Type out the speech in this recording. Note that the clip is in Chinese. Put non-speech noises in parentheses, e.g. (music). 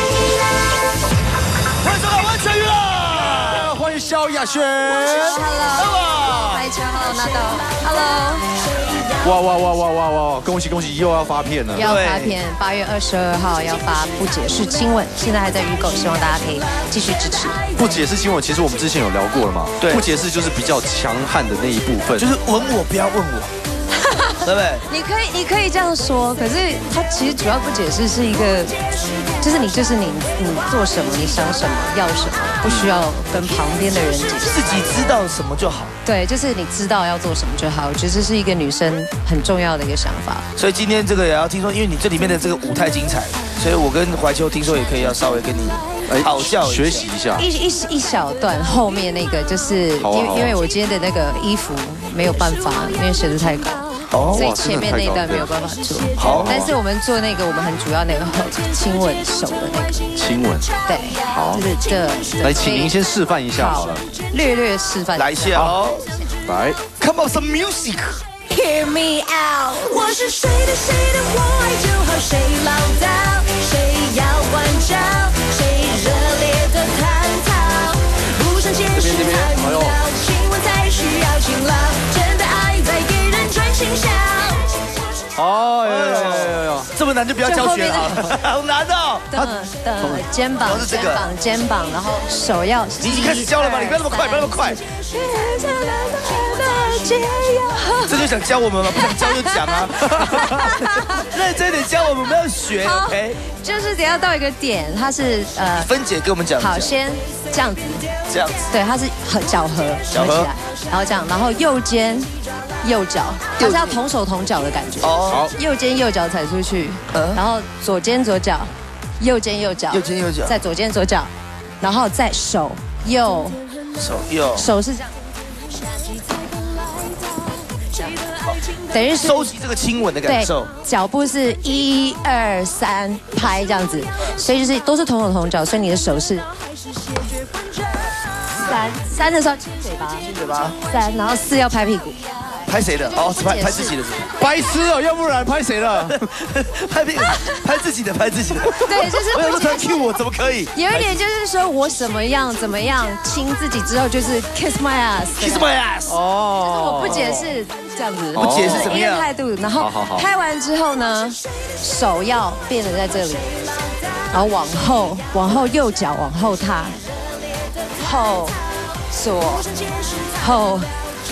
迎收看完全娱乐，欢迎萧亚轩。Hello，白球，Hello，纳豆，Hello，哇哇哇哇哇哇！恭喜恭喜，又要发片了。要发片，八月二十二号要发不解释亲吻，现在还在预购，希望大家可以继续支持。不解释亲吻，其实我们之前有聊过了嘛。对不解释就是比较强悍的那一部分。就是吻我，不要问我，(laughs) 对不对？你可以，你可以这样说，可是他其实主要不解释是一个，就是你就是你，你做什么，你想什么，要什么，不需要跟旁边的人解释。自己知道什么就好。对，就是你知道要做什么就好。我觉得这是一个女生很重要的一个想法。所以今天这个也要听说，因为你这里面的这个舞太精彩，所以我跟怀秋听说也可以要稍微跟你讨教一下学习一下。一一一小段后面那个就是好啊啊因为因为我今天的那个衣服没有办法，因为鞋子太高，哦所以前面那一段没有办法做。好但是我们做那个我们很主要那个亲吻手的那个，亲吻，对，好就是这。来，请您先示范一下好了。略略示范。来一下哦来，，Come on some music。Hear me out。我是谁的谁的，我爱就好，谁唠叨，谁难就不要教学了 (laughs) 好难哦。的的肩膀肩膀肩膀，然后手要。你已经开始教了吗？你不要那么快，不要那么快。这就想教我们吗？不想教就讲啊。认真点教我们，不要学，OK？就是得要到一个点，它是呃，芬姐跟我们讲，好，先这样子，这样子，对，它是脚合合起来，然后这样，然后右肩右脚，它是要同手同脚的感觉。哦，右肩右脚踩出去，嗯。然后左肩左脚，右肩右脚，右肩右脚。再左肩左脚，然后再手右。手右，手是这样，等于是收集这个亲吻的感对受。，脚步是一二三拍这样子，所以就是都是同手同脚，所以你的手是三三的时候亲嘴巴，亲嘴巴，三，然后四要拍屁股，拍谁的？哦，是拍拍自己的，白痴哦，要不然拍谁的？拍屁股，拍自己的，拍自己的。对，就是我想说突然不解 Q 我，怎么可以？有一点就是说我什么样怎么样亲自己之后就是 kiss my ass，？Kiss my ass。哦，我不解释这样子，不解释怎么？样态度，然后拍完之后呢，手要变得在这里，然后往后往后右脚往后踏，后左后